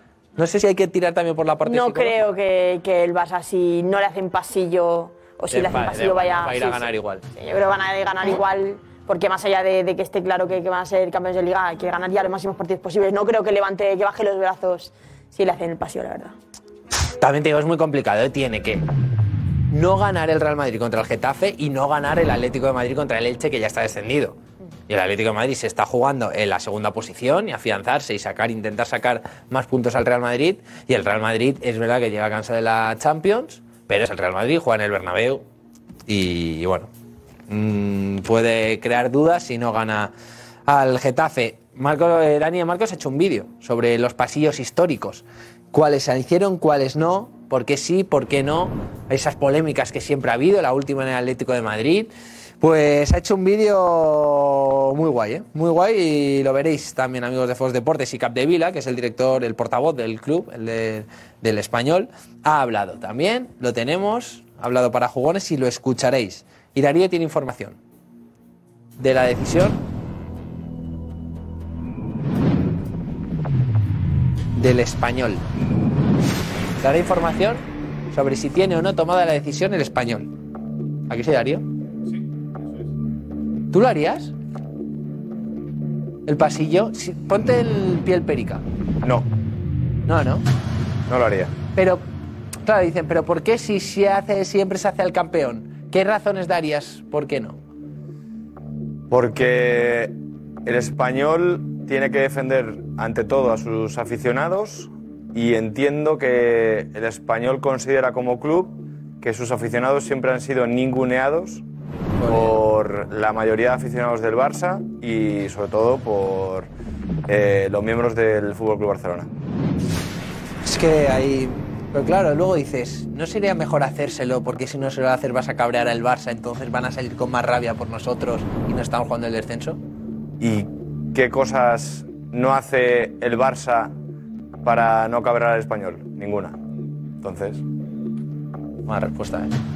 No sé si hay que tirar también por la parte No creo que, que el Barça, si no le hacen pasillo o si Le hacen pasillo, vaya. va a ir a sí, ganar sí. igual. Sí, yo creo que van a ganar igual, porque más allá de, de que esté claro que, que van a ser campeones de liga, hay que ganar ya los máximos partidos posibles. No creo que levante, que baje los brazos si le hacen el pasillo, la verdad. También te digo, es muy complicado. ¿eh? Tiene que no ganar el Real Madrid contra el Getafe y no ganar el Atlético de Madrid contra el Elche, que ya está descendido. Y el Atlético de Madrid se está jugando en la segunda posición y afianzarse y sacar, intentar sacar más puntos al Real Madrid. Y el Real Madrid es verdad que llega cansado de la Champions, pero es el Real Madrid, juega en el Bernabéu y, bueno, mm, puede crear dudas si no gana al Getafe. Marco, eh, Dani de Marcos ha hecho un vídeo sobre los pasillos históricos. Cuáles se hicieron, cuáles no, por qué sí, por qué no. Esas polémicas que siempre ha habido, la última en el Atlético de Madrid. Pues ha hecho un vídeo muy guay, ¿eh? Muy guay y lo veréis también, amigos de Fox Deportes y Capdevila, que es el director, el portavoz del club, el de- del español, ha hablado también, lo tenemos, ha hablado para jugones y lo escucharéis. Y Darío tiene información de la decisión del español. Dará información sobre si tiene o no tomada la decisión el español. ¿A qué sí, Darío? ¿Tú lo harías? ¿El pasillo? Si- ponte el piel perica. No, No, no. no lo haría. Pero, claro, dicen, ¿pero por qué si se hace, siempre se hace al campeón? ¿Qué razones darías? ¿Por qué no? Porque el español tiene que defender ante todo a sus aficionados y entiendo que el español considera como club que sus aficionados siempre han sido ninguneados por la mayoría de aficionados del Barça y sobre todo por eh, los miembros del Fútbol Club Barcelona. Es que hay... Pero claro, luego dices, ¿no sería mejor hacérselo? Porque si no se lo haces vas a cabrear al Barça, entonces van a salir con más rabia por nosotros y no estamos jugando el descenso. ¿Y qué cosas no hace el Barça para no cabrear al español? Ninguna. Entonces, Buena respuesta, ¿eh?